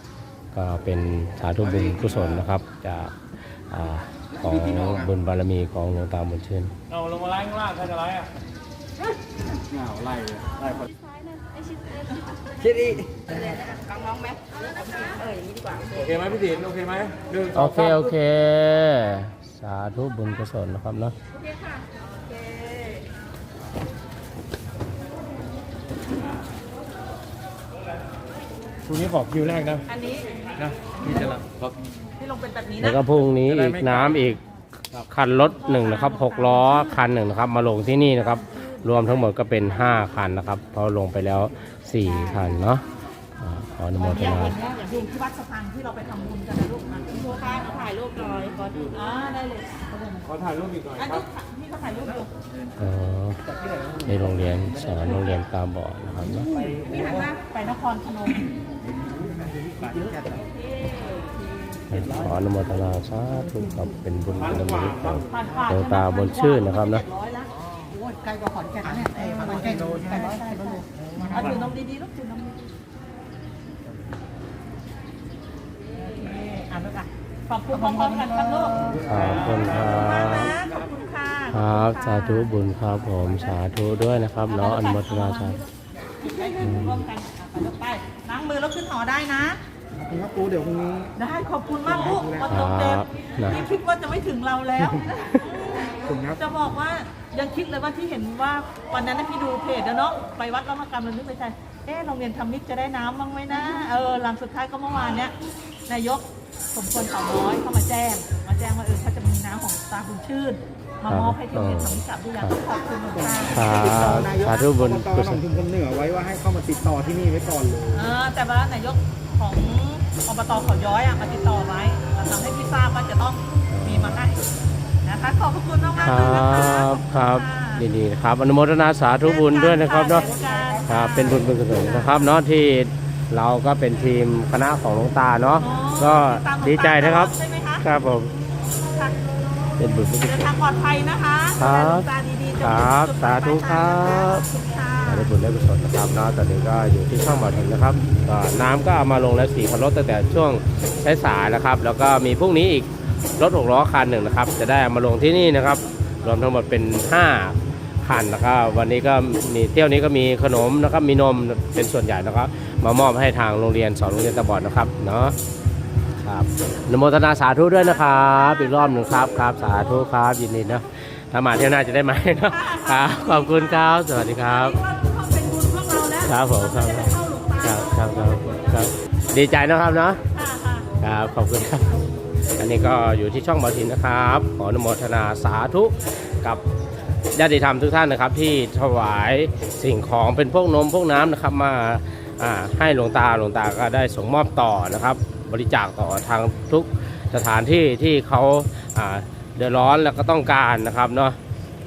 ก็เป็นสาธุบุญกุศลนะครับจากอาของบุญบารมีของหลวงตาบุญชื่น เอาลงมาไล่ข้างล่างใครจะไล่อะ เหงาไล่เลยไล่คนคิดอีกโอเคไหมพี่ถิ่นโอเคไหมหนึ่งสโองเค สามโอเค สาธุบุญกุศลนะครับเนาะพรุ่งนี้ขอคิวแรกนะอันนี้นะพี่จะรับครับ ที่ลงเป็นแบบนี้แล้วนะก็พรุ่งนี้อีกน้ำอีก คันรถหนึ่งนะครับหกล้อคันหนึ่งนะครับ มาลงที่นี่นะครับ รวมทั้งหมดก็เป็น 5 คันนะครับ เพราะลงไปแล้ว 4 คันเนาะอ่าขออนุโมทอย่างนาอย่างเงี้ยอย่างที่ที่วัดสะพานที่เราไปทำบุญกันนะลูกนะพี่โบค่ะถ่ายรูปหน่อยก่อนอ่าได้เลยขอถ่ายรูปอีกหน่อยอันครันี้บพี่ก็ถ่ายรูปอยู่เอ่อในโรงเรียนสอนโรงเรียนตาบอดนะครับเนาะพี่หันมาไปนครพนมขออนุโมทนาสาธุครับเป็นบุญบารมีของผ่านผ่านหลวงตาบนชื่นนะครับนะ เจ็ดร้อยละโอ้ยไกลกว่าขอนแก่นนะเนี่ยไอ้ขอนแก่นแปดร้อยได้ก็เลยเอาถือนมดีๆลูกถือนมดีๆโอเคอ่านแล้วกันขอบคุณพร้อมๆกันครับลูกขอบคุณครัมากบนะขอบคุณค่ะครับสาธุบุญครับผมสาธุด้วยนะครับเนาะอนุโมทนาสาธุให้ร่วมกันอะไปลูกไปล้างมือแล้วขึ้นหอได้นะขอบคุณครับปูเดี๋ยวพรุ่งนี้ได้ขอบคุณมากลูกวันจบเด็กที่คิดว่าจะไม่ถึงเราแล้วขอบคุณครับจะบอกว่า ยังคิดเลยว่าที่เห็นว่าวันนั้นนะพี่ดูเพจแล้วเนาะไปวัดรับมกรรมเรานึกในใจเอ๊ะโรงเรียนทำมิตรจะได้น้ำบ้างไหมนะเออหลังสุดท้ายก็เมื่อวานเนี้ยนายกสมควรเต่าน้อยเข้ามาแจ้ง มาแจ้งว่าเออเขาจะมีน้ำของตาบุญชื่น มามอบให้ที่โรงเรียนทำมิตรกับด้วยยังขอบคุณมากครับนายกสาธุบุญอบตกุหศนองล ชุมพลเหนือไว้ว่าให้เข้ามาติดต่อที่นี่ไว้ก่อนเลยเออแต่ว่านายกของอบตเขาย้อยอะมาติดต่อไว้มาทำให้พี่ทราบว่าจะต้องมีมาให้ นะคะขอบพระคุณมากมากคๆเลยรันะคะบครับยินดีนะครับอนุโมทนาสาธุบุญด้วยนะครับเนาะครับเป็นบุญเป็นกุศลนะครับเนาะที่เราก็เป็นทีมคณะของหลวงตาเนาะก็ดีใจนะครับใช่ไหมคะครับผมค่ะเป็นบุญเป็นกุเดิศนลทางปลอดภัยนะคะครับดูแลลูกตาดีๆจนครับถึงจุดหมยสาธุครับขอบคุณค่ะได้บุญได้กุศลนะครับเนาะตอนนี้ก็อยู่ที่ช่องบ่อถินนะครับก็น้ำก็เอามาลงแล้วสี่คันรถตั้งแต่ช่วงสายๆนะครับ แล้วก็มีพรุ่งนี้อีก รถหกล้อคันหนึ่งนะครับ จะได้เอามาลงที่นี่นะครับ รวมทั้งหมดเป็น 5 คันนะครับ วันนี้ก็มีเที่ยวนี้ก็มีขนมนะครับ มีนมเป็นส่วนใหญ่นะครับ มามอบให้ทางโรงเรียนสอนโรงเรียนตาบอดนะครับเนาะครับอนโมทนาสาธุด้วยนะครับอีกรอบหนึ่งครับครับ สาธุครับยินดีนะถ้ามาเที่ยวหน้าจะได้ไหมเนาะครับขอบคุณครับสวัสดีครับที่ว่าเป็นบุญพวกเราแล้วครับผมครับจะได้เข้าหลวงตาครับครับครับครับดีใจนะครับเนาะค่ะค่ะครับขอบคุณครับ อันนี้ก็อยู่ที่ช่องบอทินนะครับ ขออนุโมทนาสาธุกับญาติธรรมทุกท่านนะครับ ที่ถวายสิ่งของเป็นพวกนมพวกน้ำนะครับมาให้หลวงตาหลวงตาก็ได้ส่งมอบต่อนะครับ บริจาคต่อทางทุกสถานที่ที่เขาอ่าเดือดร้อนแล้วก็ต้องการนะครับเนาะ